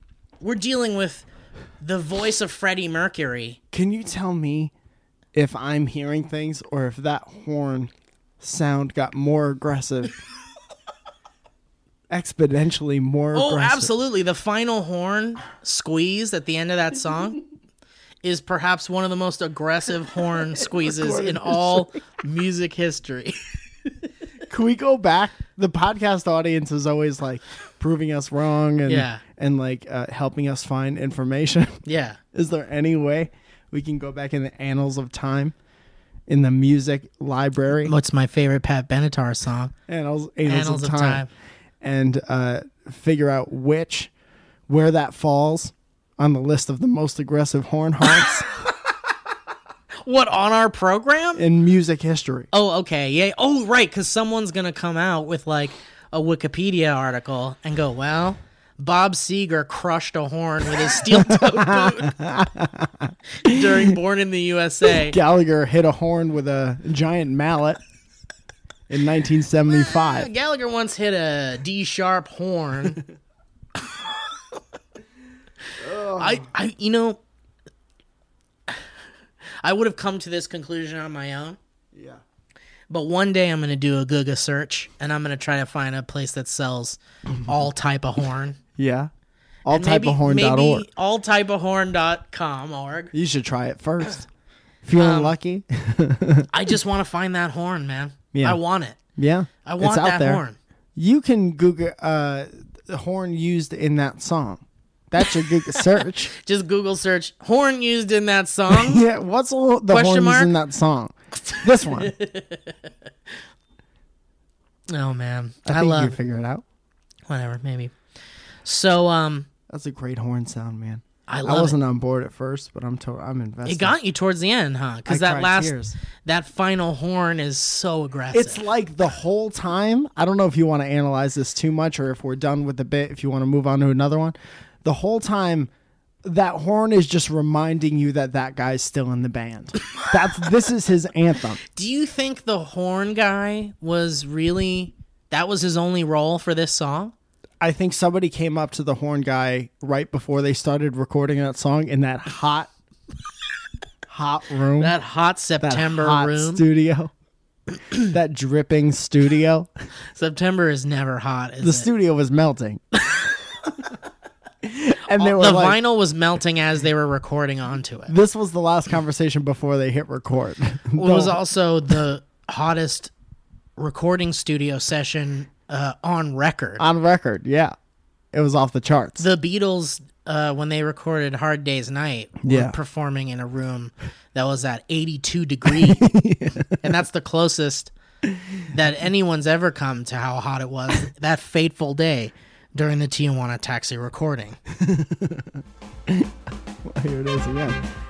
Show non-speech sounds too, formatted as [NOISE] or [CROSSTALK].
we're dealing with the voice of Freddie Mercury. Can you tell me if I'm hearing things or if that horn sound got more [LAUGHS] aggressive? Exponentially more Oh, aggressive. absolutely. The final horn squeeze at the end of that song [LAUGHS] is perhaps one of the most aggressive [LAUGHS] horn squeezes in all music history. [LAUGHS] Can we go back? The podcast audience is always like proving us wrong and Yeah. and like uh, helping us find information. [LAUGHS] yeah. is there any way we can go back in the annals of time in the music library? What's my favorite Pat Benatar song? annals, annals, Annals of, of time, Time. and uh, figure out which where that falls on the list of the most [LAUGHS] aggressive horn honks What on our program? in music history. Oh, okay. Yeah. Oh, right. Because someone's going to come out with like a Wikipedia article and go, well, Bob Seger crushed a horn with his [LAUGHS] steel toed boot [LAUGHS] during Born in the USA. Gallagher hit a horn with a giant mallet [LAUGHS] in 1975. Gallagher once hit a D sharp [LAUGHS] horn. I, I, you know, I would have come to this conclusion on my own. Yeah. But one day I'm gonna do a Google search and I'm gonna try to find a place that sells all type of horn. Yeah. All [LAUGHS] type Maybe- of horn.org. Maybe all type of horn.com [LAUGHS] org. You should try it [SIGHS] first. Feeling Um, lucky? I just want to find that horn, man. Yeah. I want it. [LAUGHS] Yeah. I want it's out that there. horn. You can Google uh, the horn used in that song. That's your [LAUGHS] Google search. Just Google search horn used in that [LAUGHS] song. Yeah, what's all the Question horns mark? in that song? [LAUGHS] This one. I, think oh man, I, you love figure it out. whatever. Maybe. So um, That's a great horn sound, man. I I love wasn't on board at first, but I'm to- I'm it. invested. It got you towards the end, huh? I Because that cried last, tears. that final horn is so aggressive. It's like the whole time. I don't know if you want to analyze this too much or if we're done with the bit, if you want to move on to another one. The whole time that horn is just reminding you that that guy's still in [LAUGHS] the band. That's this is his anthem. Do you think the horn guy was really that was his only role for this song? I think somebody came up to the horn guy right before they started recording that song in that hot hot room. That hot that September hot room. studio. [COUGHS] that dripping studio. September is never hot. Is The it? studio [LAUGHS] was melting. and they were the like, vinyl was melting as they were recording onto it. this was the last conversation before they hit record. [LAUGHS] It was The- also the hottest recording studio session uh, on record. on record, yeah. It was off the charts. the Beatles uh, when they recorded Hard Day's Night were Yeah. performing in a room that was at 82 degree and that's the closest that anyone's ever come to how hot it was that fateful day during the Tijuana taxi recording. [LAUGHS] Here it is again.